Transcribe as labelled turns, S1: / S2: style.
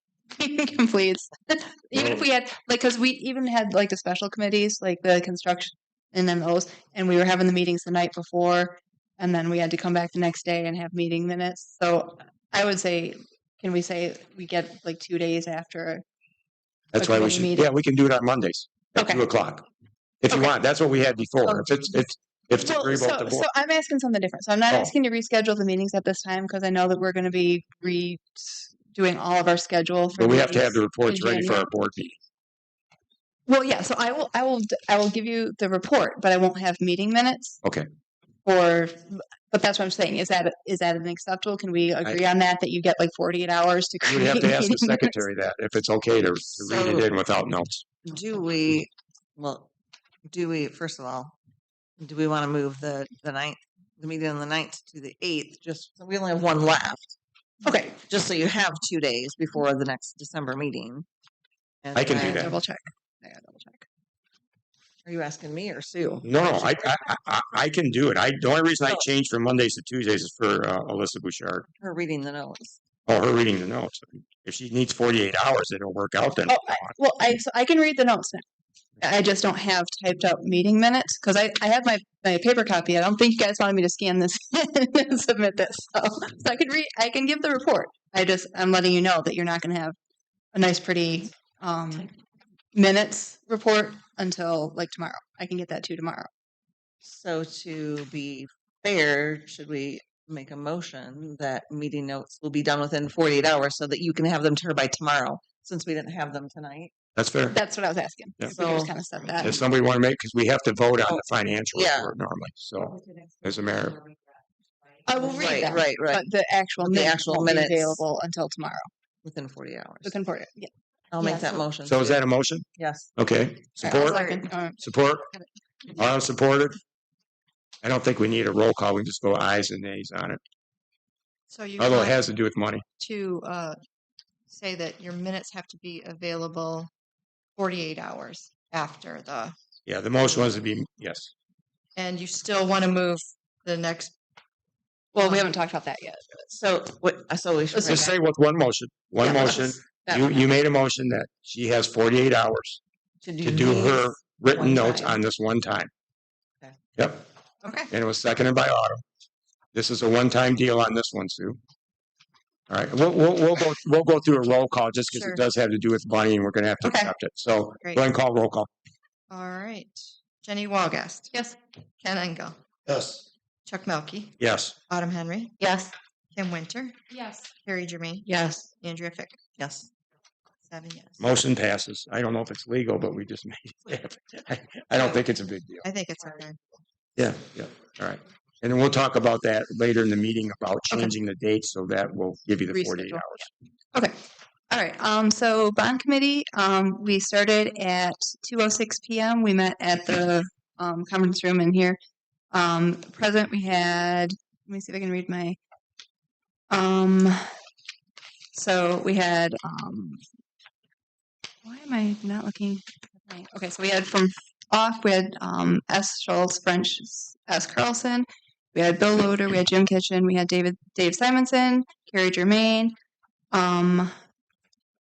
S1: completes. even if
S2: Well-
S1: we had, like, because we even had like the special committees, like the construction and MOs, and we were having the meetings the night before, and then we had to come back the next day and have meeting minutes. So I would say, can we say we get like two days after?
S2: That's why we
S1: committee
S2: should,
S1: meeting.
S2: yeah, we can do it on Mondays at
S1: Okay.
S2: two o'clock. If you
S1: Okay.
S2: want, that's what we had before. If it's, if, if it's
S1: Well,
S2: agreeable
S1: so,
S2: to the
S1: so
S2: board.
S1: I'm asking something different. So I'm not
S2: Oh.
S1: asking to reschedule the meetings at this time because I know that we're going to be re doing all of our schedule. For
S2: But we have to
S1: these.
S2: have the reports
S1: in
S2: ready for our
S1: January.
S2: board meeting.
S1: Well, yeah. So I will, I will, d- I will give you the report, but I won't have meeting minutes.
S2: Okay.
S1: Or, but that's what I'm saying. Is that is that an acceptable? Can we agree on that? That you get like 48 hours to
S2: You
S1: create.
S2: would have to ask the
S1: meeting minutes?
S2: secretary that, if it's okay to to read it
S3: So-
S2: in without notes.
S3: Do we, well, do we, first of all, do we want to move the, the ninth, the meeting on the ninth to the eighth? Just, so we only have one left,
S1: Okay,
S3: just so you have two days before the next December meeting. And
S2: I can do
S1: I
S3: then-
S2: that.
S1: double check. I gotta double check.
S3: Are you asking me or Sue?
S1: Mm-hmm.
S2: No, no, I, I, I- I, I can do it. I, the only reason I
S3: Oh.
S2: changed from Mondays to Tuesdays is for uh, Alyssa Bouchard.
S3: Her reading the notes.
S2: Oh, her reading the notes. If she needs forty-eight hours, it'll work out then.
S1: Oh, Well, I so I can read the notes now. I just don't have typed up meeting minutes because I, I have my, my paper copy. I don't think you guys wanted me to scan this and submit this. So, so I could read. I can give the report. I just I'm letting you know that you're not going to have a nice, pretty um, minutes report until like tomorrow. I can get that to you tomorrow.
S3: So to be fair, should we make a motion that meeting notes will be done within forty-eight hours so that you can have them to her by tomorrow, since we didn't have them tonight?
S2: That's fair.
S1: That's what I was asking.
S2: Yeah.
S1: So we
S3: So-
S1: just kind of said that.
S2: If somebody want to make, because we have to vote on
S3: Oh,
S2: the financial
S3: yeah.
S2: report normally, so as a mayor.
S1: I will read
S3: Right,
S1: that,
S3: Right, right,
S1: But the actual
S3: The
S1: minutes
S3: actual
S1: won't be
S3: minutes.
S1: available until tomorrow.
S3: within forty hours.
S1: Looking forward. Yeah.
S3: I'll
S1: yeah,
S3: make that
S1: so-
S3: motion.
S2: So is
S3: too.
S2: that a motion?
S3: Yes.
S2: Okay,
S1: All right,
S2: support,
S1: I'll second. Um,
S2: support, all supported? I don't think we need a roll call. We can just go ayes and nays on it,
S4: So you
S2: although it
S4: want
S2: has to do with money.
S4: to uh, say that your minutes have to be available 48 hours after the,
S2: Yeah, the motion was to be, yes.
S4: and you still want to move the next,
S1: Well, we haven't talked about that yet.
S3: So what, so we should.
S2: Let's
S3: write
S2: just
S3: that-
S2: say with one motion, one
S3: Yeah,
S2: motion.
S3: let's- that
S2: You, you made a motion that she has forty-eight hours to do her
S3: these.
S2: written
S3: one
S2: notes
S3: time.
S2: on this one time.
S3: Okay.
S2: Yep,
S4: okay.
S2: and it was seconded by Autumn. This is a one-time deal on this one, Sue. All right, we'll, we'll, we'll go, we'll go through a roll call just because
S4: Sure.
S2: it does have to do with money and we're gonna have to
S1: Okay.
S2: accept it. So go
S4: Great.
S2: ahead and call roll call.
S4: All right. Jenny Walgast. Yes. Ken Engel.
S2: Yes.
S4: Chuck Melkey.
S2: Yes,
S4: Autumn Henry.
S1: Yes.
S4: Kim Winter.
S1: Yes.
S4: Harry Jermaine.
S1: Yes.
S4: Andrea Fick.
S3: Yes.
S4: Seven yes.
S2: motion passes. I don't know if it's legal, but we just made it. happen. I- I don't think it's a big deal.
S4: I think it's okay.
S2: Yeah, yeah, all right. And then we'll talk about that later in the meeting about
S1: Okay.
S2: changing the date, so that will give you the forty-eight
S1: Reschedule,
S2: hours.
S1: Okay. All right. Um, so bond committee, um, we started at two oh six PM. We met at the, um, conference room in here. Um, present, we had, let me see if I can read my, um, so we had, um, why am I not looking? at my- Okay. So we had from off, we had, um, S Schultz, French S Carlson. We had Bill Loader, we had Jim Kitchen, we had David, Dave Simonson, Carrie Germain, um,